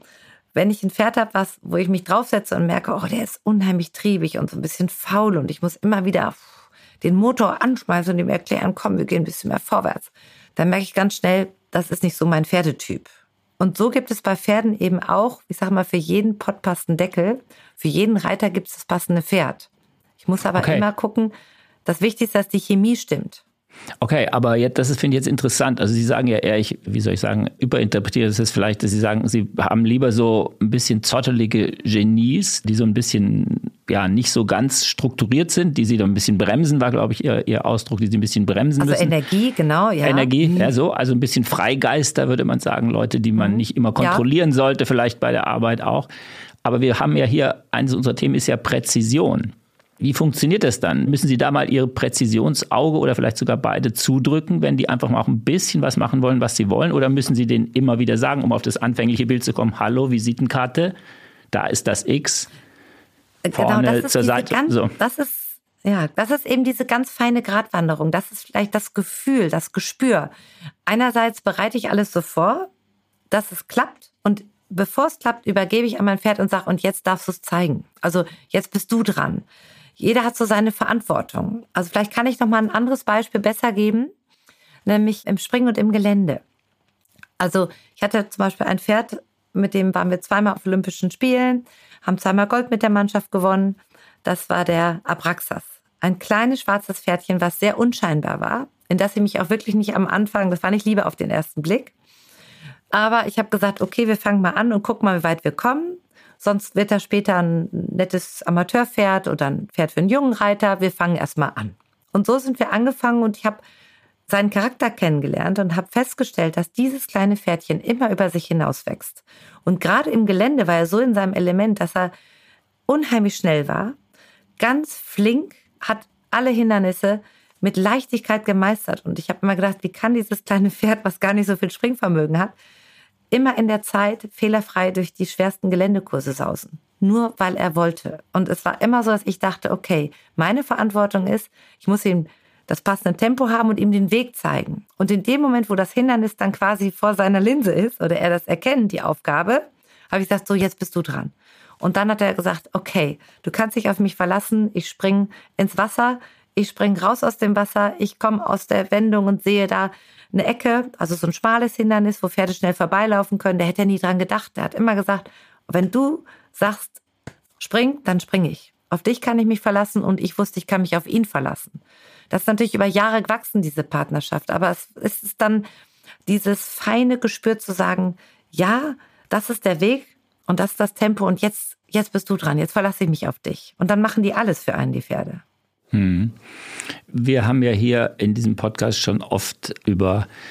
Wenn ich ein Pferd habe, was, wo ich mich draufsetze und merke, oh, der ist unheimlich triebig und so ein bisschen faul und ich muss immer wieder den Motor anschmeißen und ihm erklären, komm, wir gehen ein bisschen mehr vorwärts, dann merke ich ganz schnell, das ist nicht so mein Pferdetyp. Und so gibt es bei Pferden eben auch, ich sage mal, für jeden Pott passt ein Deckel. Für jeden Reiter gibt es das passende Pferd. Ich muss aber okay. immer gucken, das Wichtigste ist, dass die Chemie stimmt. Okay, aber jetzt, das finde ich jetzt interessant. Also Sie sagen ja eher, ich, wie soll ich sagen, überinterpretiere das jetzt vielleicht, dass Sie sagen, Sie haben lieber so ein bisschen zottelige Genies, die so ein bisschen, ja, nicht so ganz strukturiert sind, die Sie dann ein bisschen bremsen, war, glaube ich, Ihr, Ihr Ausdruck, die Sie ein bisschen bremsen also müssen. Also Energie, genau, ja. Energie, mhm. ja, so. Also ein bisschen Freigeister, würde man sagen. Leute, die man mhm. nicht immer kontrollieren ja. sollte, vielleicht bei der Arbeit auch. Aber wir haben ja hier, eines unserer Themen ist ja Präzision. Wie funktioniert das dann? Müssen Sie da mal Ihr Präzisionsauge oder vielleicht sogar beide zudrücken, wenn die einfach mal auch ein bisschen was machen wollen, was sie wollen? Oder müssen Sie denen immer wieder sagen, um auf das anfängliche Bild zu kommen, hallo, Visitenkarte, da ist das X, äh, genau, vorne genau, zur Seite. Ganz, so. Das ist ja, das ist eben diese ganz feine Gratwanderung. Das ist vielleicht das Gefühl, das Gespür. Einerseits bereite ich alles so vor, dass es klappt und bevor es klappt, übergebe ich an mein Pferd und sage, und jetzt darfst du es zeigen. Also jetzt bist du dran jeder hat so seine Verantwortung. Also vielleicht kann ich noch mal ein anderes Beispiel besser geben, nämlich im Springen und im Gelände. Also ich hatte zum Beispiel ein Pferd, mit dem waren wir zweimal auf Olympischen Spielen, haben zweimal Gold mit der Mannschaft gewonnen. Das war der Abraxas. Ein kleines schwarzes Pferdchen, was sehr unscheinbar war, in das ich mich auch wirklich nicht am Anfang, das war nicht Liebe auf den ersten Blick. Aber ich habe gesagt, okay, wir fangen mal an und gucken mal, wie weit wir kommen. Sonst wird er später ein nettes Amateurpferd oder ein Pferd für einen jungen Reiter. Wir fangen erstmal an. Und so sind wir angefangen und ich habe seinen Charakter kennengelernt und habe festgestellt, dass dieses kleine Pferdchen immer über sich hinauswächst. Und gerade im Gelände war er so in seinem Element, dass er unheimlich schnell war, ganz flink, hat alle Hindernisse mit Leichtigkeit gemeistert. Und ich habe immer gedacht, wie kann dieses kleine Pferd, was gar nicht so viel Springvermögen hat, immer in der Zeit fehlerfrei durch die schwersten Geländekurse sausen. Nur weil er wollte. Und es war immer so, dass ich dachte, okay, meine Verantwortung ist, ich muss ihm das passende Tempo haben und ihm den Weg zeigen. Und in dem Moment, wo das Hindernis dann quasi vor seiner Linse ist oder er das erkennt, die Aufgabe, habe ich gesagt, so jetzt bist du dran. Und dann hat er gesagt, okay, du kannst dich auf mich verlassen, ich spring ins Wasser, ich springe raus aus dem Wasser, ich komme aus der Wendung und sehe da eine Ecke, also so ein schmales Hindernis, wo Pferde schnell vorbeilaufen können. Der hätte nie dran gedacht. Der hat immer gesagt, wenn du sagst, spring, dann springe ich. Auf dich kann ich mich verlassen und ich wusste, ich kann mich auf ihn verlassen. Das ist natürlich über Jahre gewachsen, diese Partnerschaft. Aber es ist dann dieses feine Gespür zu sagen, ja, das ist der Weg und das ist das Tempo und jetzt, jetzt bist du dran, jetzt verlasse ich mich auf dich. Und dann machen die alles für einen, die Pferde. Hm. Wir haben ja hier in diesem Podcast schon oft über